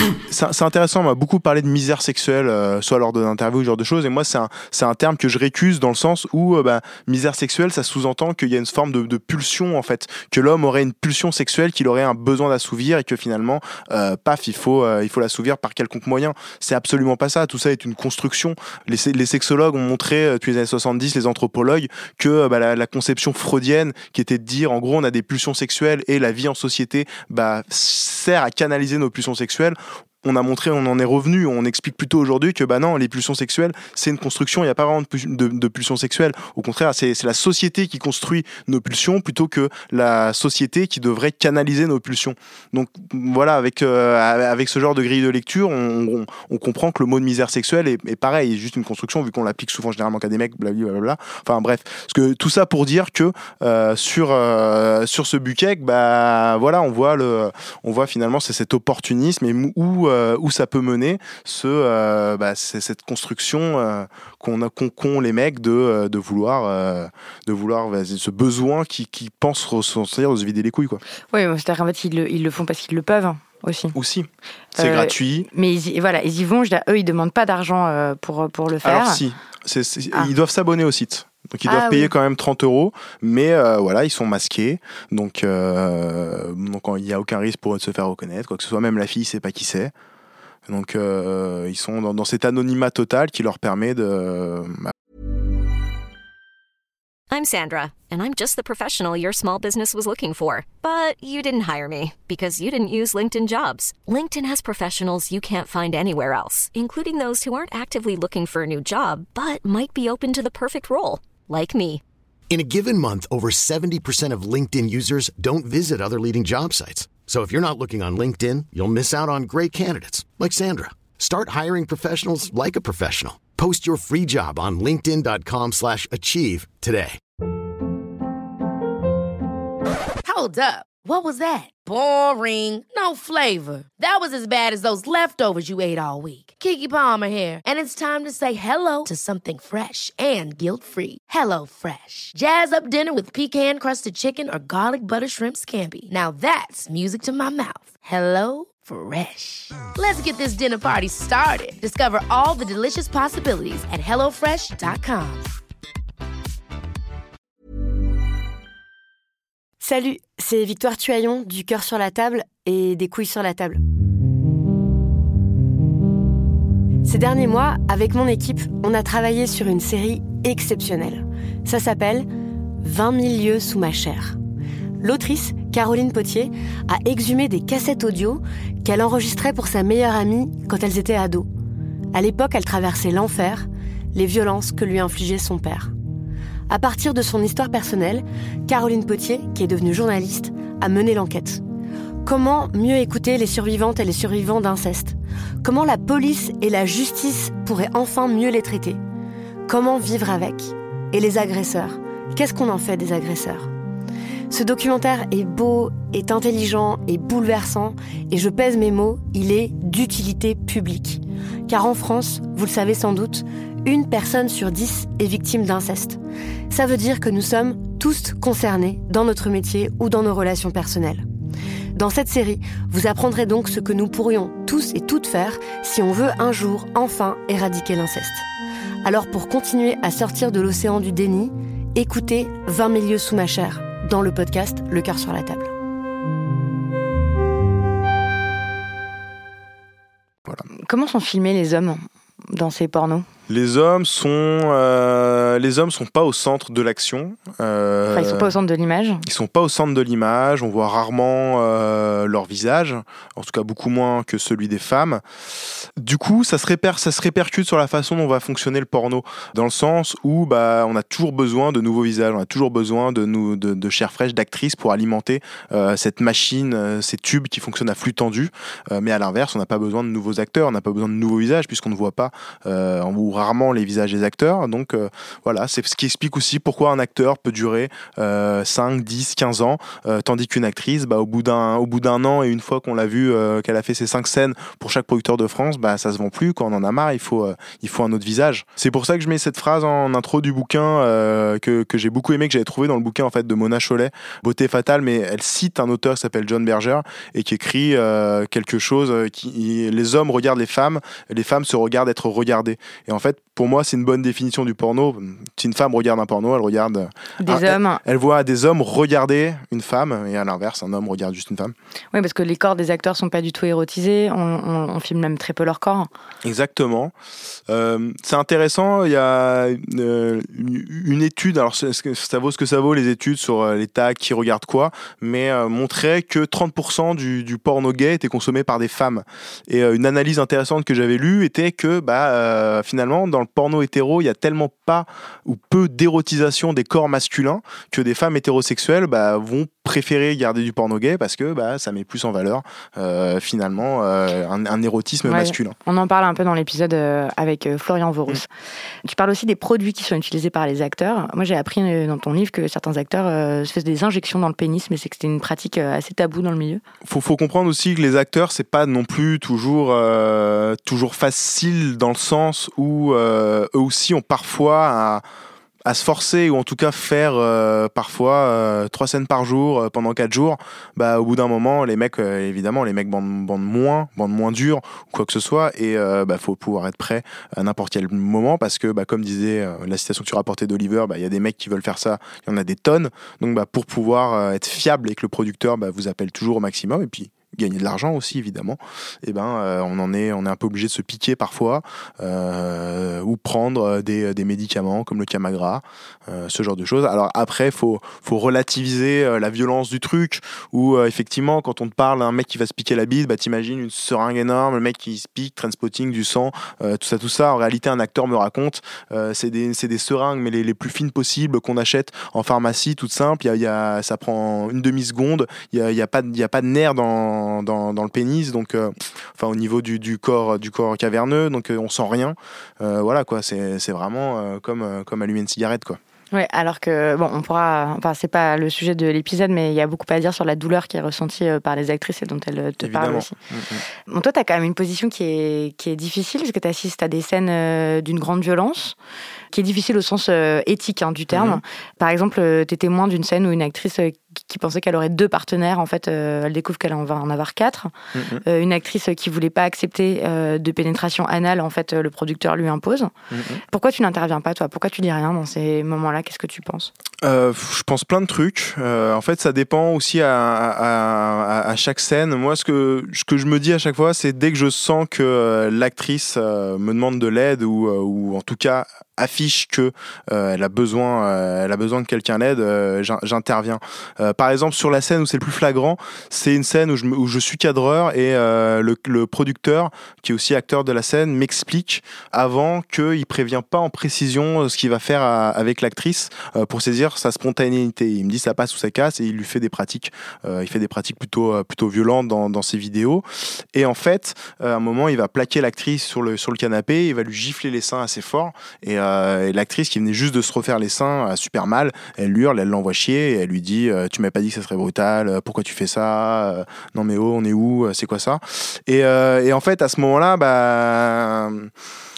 C'est intéressant, on m'a beaucoup parlé de misère sexuelle, euh, soit lors d'interviews ou ce genre de choses, et moi c'est un, un terme que je récuse dans le sens où bah, misère sexuelle, ça sous-entend qu'il y a une forme de, de en fait, que l'homme aurait une pulsion sexuelle qu'il aurait un besoin d'assouvir et que finalement, euh, paf, il faut, euh, il faut l'assouvir par quelconque moyen. C'est absolument pas ça. Tout ça est une construction. Les, sexologues ont montré euh, depuis les années 70, les anthropologues, que bah, la, la, conception freudienne, qui était de dire en gros on a des pulsions sexuelles et la vie en société bah, sert à canaliser nos pulsions sexuelles on a montré, on en est revenu, on explique plutôt aujourd'hui que bah non, les pulsions sexuelles, c'est une construction, il n'y a pas vraiment de, pulsions sexuelles. Au contraire, c'est la société qui construit nos pulsions plutôt que la société qui devrait canaliser nos pulsions. Donc voilà, avec, euh, avec ce genre de grille de lecture, on, comprend que le mot de misère sexuelle est, est pareil, juste une construction vu qu'on l'applique souvent généralement qu'à des mecs, blablabla. Enfin bref, parce que tout ça pour dire que euh, sur, euh, sur ce buquet, bah voilà, on voit, le, on voit finalement c'est cet opportunisme et où euh, où ça peut mener ce, euh, bah, cette construction euh, qu'on a qu'ont les mecs de, de vouloir de vouloir ce besoin qui, qui pense ressentir de se vider les couilles quoi. Oui, c'est-à-dire qu'en fait ils le, ils le font parce qu'ils le peuvent aussi. Aussi. C'est gratuit. Mais ils, voilà, ils y vont. Je eux, ils demandent pas d'argent pour, pour le faire. Alors si, ah. ils doivent s'abonner au site. Donc ils doivent ah payer quand même 30 euros, mais voilà, ils sont masqués, donc donc il n'y a aucun risque pour eux de se faire reconnaître, quoi que ce soit. Même la fille, sait pas qui c'est. Donc euh, ils sont dans, dans, cet anonymat total qui leur permet de. I'm Sandra, and I'm just the professional your small business was looking for, but you didn't hire me because you didn't use LinkedIn Jobs. LinkedIn has professionals you can't find anywhere else, including those who aren't actively looking for a new job but might be open to the perfect role, like me. In a given month, over 70% of LinkedIn users don't visit other leading job sites. So if you're not looking on LinkedIn, you'll miss out on great candidates like Sandra. Start hiring professionals like a professional. Post your free job on linkedin.com/achieve today. Hold up. What was that? Boring. No flavor. That was as bad as those leftovers you ate all week. Kiki Palmer here, and it's time to say hello to something fresh and guilt-free. Hello Fresh. Jazz up dinner with pecan-crusted chicken or garlic butter shrimp scampi. Now that's music to my mouth. Hello Fresh. Let's get this dinner party started. Discover all the delicious possibilities at hellofresh.com. Salut, c'est Victoire Tuaillon du cœur sur la table et des couilles sur la table. Ces derniers mois, avec mon équipe, on a travaillé sur une série exceptionnelle. Ça s'appelle 20 000 lieux sous ma chair. L'autrice, Caroline Potier, a exhumé des cassettes audio qu'elle enregistrait pour sa meilleure amie quand elles étaient ados. À l'époque, elle traversait l'enfer, les violences que lui infligeait son père. À partir de son histoire personnelle, Caroline Potier, qui est devenue journaliste, a mené l'enquête. Comment mieux écouter les survivantes et les survivants d'inceste? Comment la police et la justice pourraient enfin mieux les traiter? Comment vivre avec? Et les agresseurs? Qu'est-ce qu'on en fait des agresseurs? Ce documentaire est beau, est intelligent, et bouleversant, et je pèse mes mots, il est d'utilité publique. Car en France, vous le savez sans doute, une personne sur dix est victime d'inceste. Ça veut dire que nous sommes tous concernés dans notre métier ou dans nos relations personnelles. Dans cette série, vous apprendrez donc ce que nous pourrions tous et toutes faire si on veut un jour enfin éradiquer l'inceste. Alors pour continuer à sortir de l'océan du déni, écoutez 20 milieux sous ma chair dans le podcast Le cœur sur la table. Comment sont filmés les hommes dans ces pornos? Les hommes sont euh, les hommes sont pas au centre de l'action. Euh, enfin, ils sont pas au centre de l'image. Ils sont pas au centre de l'image. On voit rarement euh, leur visage, en tout cas beaucoup moins que celui des femmes. Du coup, ça se, réper, ça se répercute sur la façon dont va fonctionner le porno, dans le sens où bah, on a toujours besoin de nouveaux visages, on a toujours besoin de, nous, de, de chair fraîche, d'actrices pour alimenter cette machine, ces tubes qui fonctionnent à flux tendu. Mais à l'inverse, on n'a pas besoin de nouveaux acteurs, on n'a pas besoin de nouveaux visages puisqu'on ne voit pas rarement les visages des acteurs. Donc voilà, c'est ce qui explique aussi pourquoi un acteur peut durer 5, 10, 15 ans, tandis qu'une actrice, bah, au bout d'un an et une fois qu'on l'a vu qu'elle a fait ses 5 scènes pour chaque producteur de France, bah, ça se vend plus. Quand on en a marre, il faut, euh, il faut un autre visage. C'est pour ça que je mets cette phrase en intro du bouquin euh, que, que j'ai beaucoup aimé, que j'avais trouvé dans le bouquin en fait de Mona Cholet, Beauté fatale, mais elle cite un auteur qui s'appelle John Berger et qui écrit euh, quelque chose qui les hommes regardent les femmes, les femmes se regardent être regardées. Et en fait, pour moi, c'est une bonne définition du porno. Si une femme regarde un porno, elle regarde des hommes. Elle, elle, voit des hommes regarder une femme et à l'inverse, un homme regarde juste une femme. Oui, parce que les corps des acteurs sont pas du tout érotisés. On, on, on filme même très peu leur corps. Exactement. Euh, c'est intéressant. Il y a une, euh, une étude. Alors, ça vaut ce que ça vaut les études sur euh, les tags qui regardent quoi, mais euh, montrait que 30% du, du, porno gay était consommé par des femmes. Et euh, une analyse intéressante que j'avais lue était que, bah, euh, dans le porno hétéro, il y a tellement pas ou peu d'érotisation des corps masculins que des femmes hétérosexuelles bah, vont préférer garder du porno gay parce que bah, ça met plus en valeur finalement un, un, érotisme ouais, masculin. On en parle un peu dans l'épisode euh, avec euh, Florian Vorus. Mmh. Tu parles aussi des produits qui sont utilisés par les acteurs. Moi, j'ai appris euh, dans ton livre que certains acteurs se faisaient des injections dans le pénis, mais c'est que c'était une pratique assez taboue dans le milieu. Faut, faut comprendre aussi que les acteurs, c'est pas non plus toujours, euh, toujours facile dans le sens où euh, eux aussi ont parfois à à se forcer ou en tout cas faire euh, parfois euh, trois scènes par jour euh, pendant quatre jours, bah au bout d'un moment les mecs évidemment les mecs bandent, moins, bandent moins dur ou quoi que ce soit et bah faut pouvoir être prêt à n'importe quel moment parce que bah comme disait la citation que tu rapportais d'Oliver, bah il y a des mecs qui veulent faire ça, il y en a des tonnes. Donc bah pour pouvoir être fiable et que le producteur bah, vous appelle toujours au maximum et puis gagner de l'argent aussi évidemment et eh ben euh, on en est on est un peu obligé de se piquer parfois euh, ou prendre des, des, médicaments comme le Camagra euh, ce genre de choses. Alors après faut faut relativiser euh, la violence du truc ou euh, effectivement quand on te parle d'un mec qui va se piquer la bite bah t'imagines une seringue énorme le mec qui se pique transpotting du sang tout ça tout ça. En réalité un acteur me raconte c'est des des seringues mais les, les plus fines possibles qu'on achète en pharmacie toutes simples. Il y y a, ça prend une demi seconde il y a pas il y a pas de nerf dans dans, dans, le pénis, donc euh, enfin au niveau du, du, corps du corps caverneux, donc euh, on sent rien. Euh, voilà quoi, c'est vraiment comme comme allumer une cigarette quoi. Oui, alors que, bon, on pourra. Enfin, c'est pas le sujet de l'épisode, mais il y a beaucoup à dire sur la douleur qui est ressentie par les actrices et dont elles te Évidemment. parlent aussi. Mmh. Bon, toi, tu as quand même une position qui est, qui est difficile, parce que tu assistes à des scènes d'une grande violence, qui est difficile au sens éthique hein, du terme. Mmh. Par exemple, tu es témoin d'une scène où une actrice qui pensait qu'elle aurait deux partenaires, en fait, elle découvre qu'elle en va en avoir quatre. Mmh. une actrice qui voulait pas accepter de pénétration anale, en fait, le producteur lui impose. Pourquoi tu n'interviens pas, toi? Pourquoi tu dis rien dans ces moments-là? Qu'est-ce que tu penses? Euh, je pense plein de trucs. Euh, en fait, ça dépend aussi à, à, à, à, chaque scène. Moi, ce que, ce que je me dis à chaque fois, c'est dès que je sens que euh, l'actrice euh, me demande de l'aide ou, ou en tout cas affiche que euh, elle a besoin euh, elle a besoin que quelqu'un l'aide euh, j'interviens par exemple sur la scène où c'est le plus flagrant c'est une scène où je, où je suis cadreur et le, le, producteur qui est aussi acteur de la scène m'explique avant qu'il prévient pas en précision ce qu'il va faire avec l'actrice pour saisir sa spontanéité. Il me dit ça passe ou ça casse et il lui fait des pratiques. Euh, il fait des pratiques plutôt, euh, plutôt violentes dans, dans ses vidéos. Et en fait, euh, à un moment, il va plaquer l'actrice sur le, sur le canapé, il va lui gifler les seins assez fort. Et, euh, et l'actrice qui venait juste de se refaire les seins super mal. Elle hurle, elle l'envoie chier et elle lui dit euh, Tu m'as pas dit que ça serait brutal, euh, pourquoi tu fais ça Non mais oh, on est où C'est quoi ça? Et en fait, à ce moment-là, bah